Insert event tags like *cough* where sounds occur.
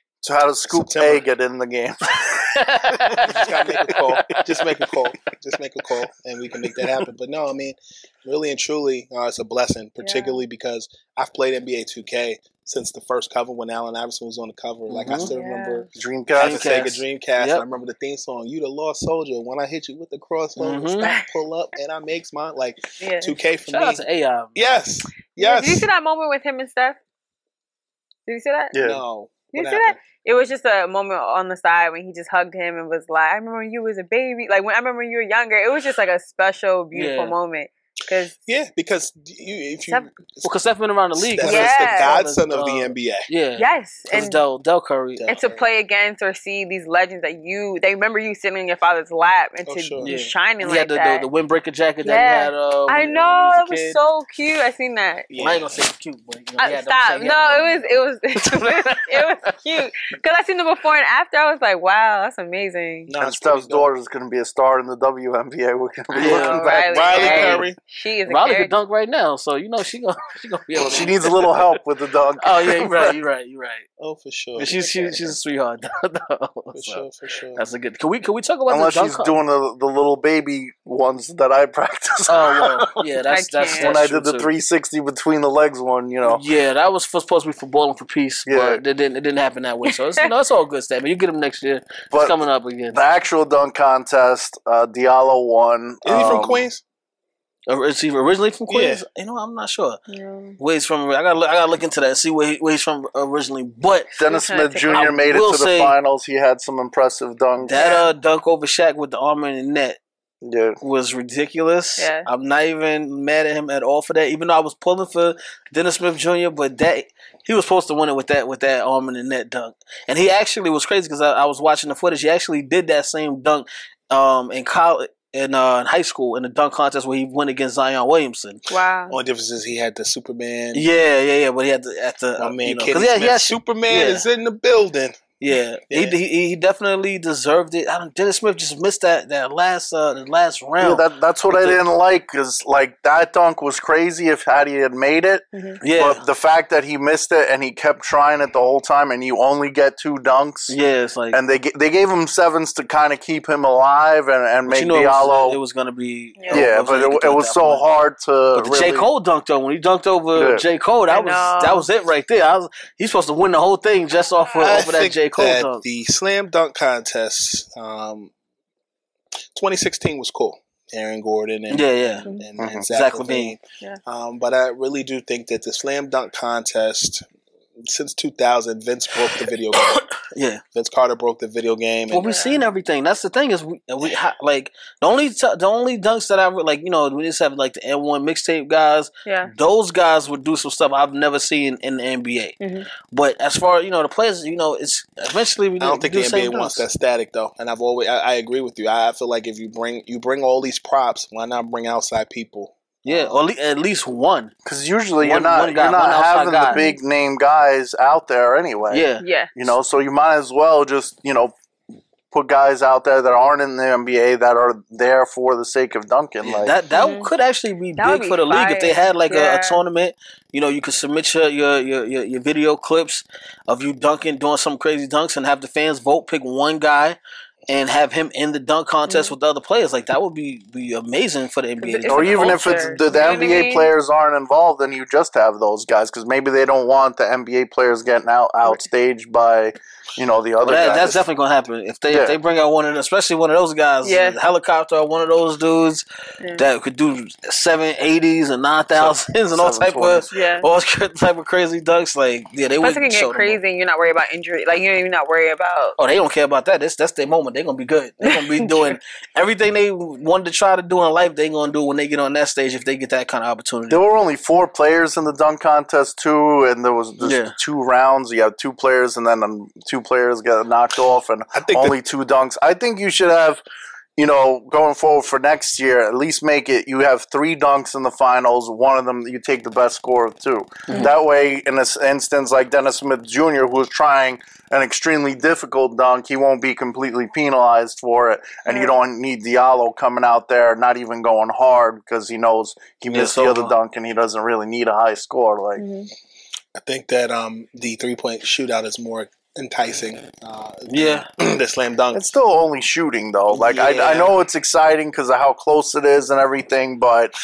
So how does Scoop September. A get in *laughs* the game? just gotta make a call. Just make a call. Just make a call, and we can make that happen. But no, I mean, really and truly, uh, it's a blessing, particularly because I've played NBA 2K since the first cover when Allen Iverson was on the cover. Like I Mhm. still Yeah. remember the Dreamcast. Dreamcast. Sega Dreamcast. and Yep. I remember the theme song, "You the Lost Soldier." When I hit you with the crossbow, Mhm. stop, pull up, and *laughs* I makes my like Yeah. 2K for Shout out me. to AI. man. yes, Yeah, Did you yes. see that moment with him and Steph? Did you see that? Yeah. No. You What see happened? It was just a moment on the side when he just hugged him and was like, "I remember when you was a baby. Like when I remember when you were younger. It was just like a special, beautiful Yeah. moment because Yeah, because you, if you, Steph- Well, because Steph been around the league. Steph Yeah. is the Yes. godson of the Uh, NBA. Yeah, yes, Because and Del Del Curry. Del- and to play against or see these legends that you they remember you sitting in your father's lap and Oh, to sure. you Yeah. shining He like had the, that. the, the windbreaker jacket Yeah. that he had. Uh, I when- when know he that a was kid. so cute. I seen that. Well, I ain't gonna say it's cute, but you know, I- he had Uh, stop! No, it was it was *laughs* it was, it was cute because I seen it before and after. I was like, "Wow, that's amazing." No, and it's pretty Steph's dope. daughter is going to be a star in the WNBA. We're going to be I know, looking back. Riley, Riley Hey, Curry. She is a Riley could character. dunk right now, so you know *laughs* she gonna she gonna be able. Well, to- she needs a little help with the dunk. *laughs* Oh yeah, *laughs* you're right, you're right, you're right. Oh, for sure. But she's she's *laughs* she's a sweetheart. though, For so sure, for sure. That's a good. Can we can we talk about Unless the dunk she's con- doing the, the little baby ones that I *laughs* practice. Oh well, *laughs* yeah, Mm-hmm. that's that's, that's can't. when I true, did the too. 360 between the legs one, you know. Yeah, that was for, supposed to be for bowling for peace, Yeah. but it didn't it didn't happen that way. So it's, you know, it's all good stuff. But you get them next year. But it's coming up again. the actual dunk contest, uh, Diallo won. Is he from Um, Queens? Or Is he originally from Queens? You know, I'm not sure where he's from. I gotta look, I gotta look into that and see where, he, where he's from originally. But Dennis He's trying to Smith take- Jr. I made it will to the say- finals. He had some impressive dunks. that uh, dunk over Shaq with the armor and the net Yeah. was ridiculous. Yeah. I'm not even mad at him at all for that. Even though I was pulling for Dennis Smith Jr., but that he was supposed to win it with that with that arm and the net dunk. And he actually was crazy because I, I was watching the footage. He actually did that same dunk um, in college. In, uh, in high school, in the dunk contest where he went against Zion Williamson. Wow. Only difference is he had the Superman. Yeah, yeah, yeah. But he had to, at the My uh, man, you know, 'cause Kenny he had- he Smith. had- Superman yeah. is in the building. Yeah, Yeah. He, he he definitely deserved it. I don't, Dennis Smith just missed that that last uh, the last round. Yeah, that, that's what I didn't like. Cause like that dunk was crazy. If had he had made it, Mm-hmm. yeah, but the fact that he missed it and he kept trying it the whole time, and you only get two dunks, yeah. It's like and they g- they gave him sevens to kind of keep him alive and and but make you know it Diallo. was, it was gonna be Yeah. yeah, it was but gonna it, get it to was that so point. hard to But the J really. Cole dunked on when he dunked over Yeah. J Cole. I That was know. that was it right there. I was, he's supposed to win the whole thing just off of, I off of that think J Cole that dunk. the slam dunk contest, um, 2016 was cool. Aaron Gordon and Yeah, yeah. and, and Mhm. Zach, Zach Levine. Levine. Yeah. Um, but I really do think that the slam dunk contest since 2000, Vince broke the video game. *coughs* yeah. Vince Carter broke the video game. Well, And, we've seen everything. That's the thing is we, we ha- like the only t- the only dunks that I re- like you know we just have like the N one mixtape guys. Yeah. Those guys would do some stuff I've never seen in the NBA. Mhm. But as far you know the players, you know it's eventually we I don't think do the same NBA wants dunks. that static though, and I've always I, I agree with you. I, I feel like if you bring you bring all these props, why not bring outside people? Yeah, or le- at least one. Because usually you're One- not one guy- you're one not outside having guy. the big name guys out there anyway. Yeah, Yeah. you know, so you might as well just you know put guys out there that aren't in the NBA that are there for the sake of dunking. Yeah, like that that Mhm. could actually be That would big be for the league if they fire. had like a, Yeah. a tournament. You know, you could submit your your, your your your video clips of you dunking, doing some crazy dunks, and have the fans vote, pick one guy, and have him in the dunk Mm-hmm. contest with the other players. Like that would be be amazing for the NBA. It's or a even if culture, it's the, you the know what I NBA mean? players aren't involved, then you just have those guys because maybe they don't want the NBA players getting out outstaged by you know the other Well, that, guys. that's definitely gonna happen if they Yeah. if they bring out one of the, especially one of those guys, Yeah. the helicopter, or one of those dudes Yeah. that could do seven eighties and nine thousands and all type of 720s. Yeah. all *laughs* type of crazy dunks. Like yeah, they Plus, would show it can get them up. crazy, and you're not worried about injury. Like you know, you're not worried about. oh, they don't care about that. That's that's their moment. They're gonna be good. They're gonna *laughs* be doing everything they wanted to try to do in life. They're gonna do when they get on that stage if they get that kind of opportunity. There were only four players in the dunk contest too, and there was just Yeah. two rounds. You have two players, and then um, two players get knocked off, and I think only two dunks. I think you should have, you know, going forward for next year, at least make it you have three dunks in the finals. One of them you take the best score of 2 That way, in this instance, like Dennis Smith Jr., who is trying an extremely difficult dunk, he won't be completely penalized for it, and you don't need Diallo coming out there not even going hard because he knows he Yeah, missed so the other far. dunk and he doesn't really need a high score. Like, I think that um, the three point shootout is more enticing. Uh, Yeah. than *clears throat* the slam dunk. It's still only shooting though. Like I, I Yeah. know it's exciting because of how close it is and everything, but